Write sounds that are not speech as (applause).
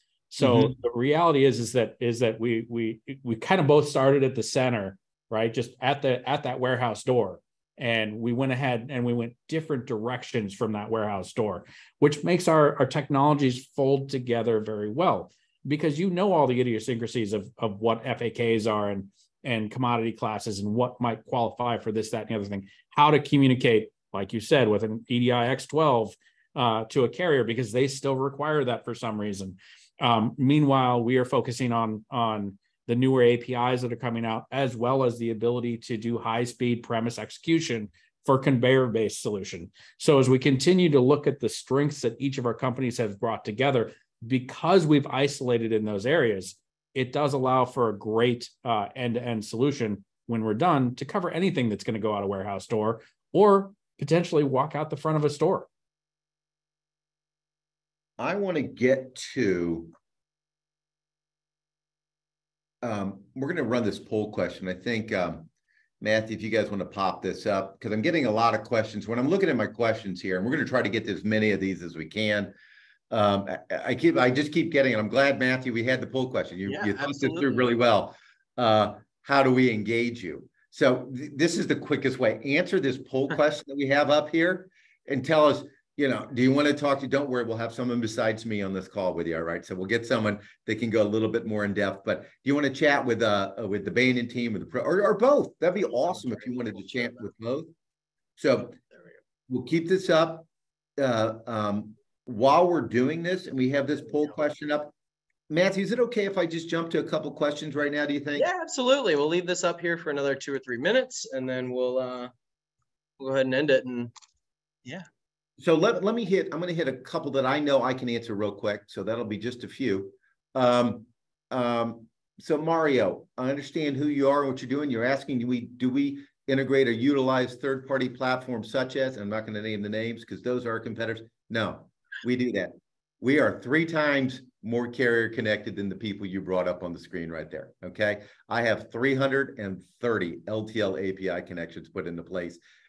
So mm-hmm. the reality is is that is that we we we kind of both started at the center, right? Just at the at that warehouse door. And we went ahead and we went different directions from that warehouse door, which makes our, our technologies fold together very well because you know all the idiosyncrasies of, of what FAKs are and and commodity classes and what might qualify for this, that, and the other thing. How to communicate, like you said, with an EDI X12 uh, to a carrier because they still require that for some reason. Um, meanwhile, we are focusing on on the newer APIs that are coming out, as well as the ability to do high speed premise execution for conveyor based solution. So as we continue to look at the strengths that each of our companies have brought together, because we've isolated in those areas, it does allow for a great uh, end-to-end solution when we're done to cover anything that's going to go out a warehouse door or potentially walk out the front of a store. I want to get to. Um, we're going to run this poll question. I think, um, Matthew, if you guys want to pop this up, because I'm getting a lot of questions. When I'm looking at my questions here, and we're going to try to get as many of these as we can. Um, I, I, keep, I just keep getting it. I'm glad, Matthew, we had the poll question. You, yeah, you thought this through really well. Uh, how do we engage you? So th- this is the quickest way. Answer this poll (laughs) question that we have up here and tell us, you know, do you want to talk to, don't worry, we'll have someone besides me on this call with you. All right. So we'll get someone that can go a little bit more in depth, but do you want to chat with, uh, uh with the Banyan team with the pro or, or both? That'd be awesome if you wanted to chat with both. So we'll keep this up. Uh, um, while we're doing this and we have this poll question up, Matthew, is it okay if I just jump to a couple questions right now? Do you think? Yeah, absolutely. We'll leave this up here for another two or three minutes, and then we'll uh, we'll go ahead and end it. And yeah. So let, let me hit. I'm going to hit a couple that I know I can answer real quick. So that'll be just a few. Um, um, so Mario, I understand who you are and what you're doing. You're asking, do we do we integrate or utilize third-party platforms such as? I'm not going to name the names because those are our competitors. No, we do that. We are three times more carrier connected than the people you brought up on the screen right there. Okay. I have 330 LTL API connections put into place.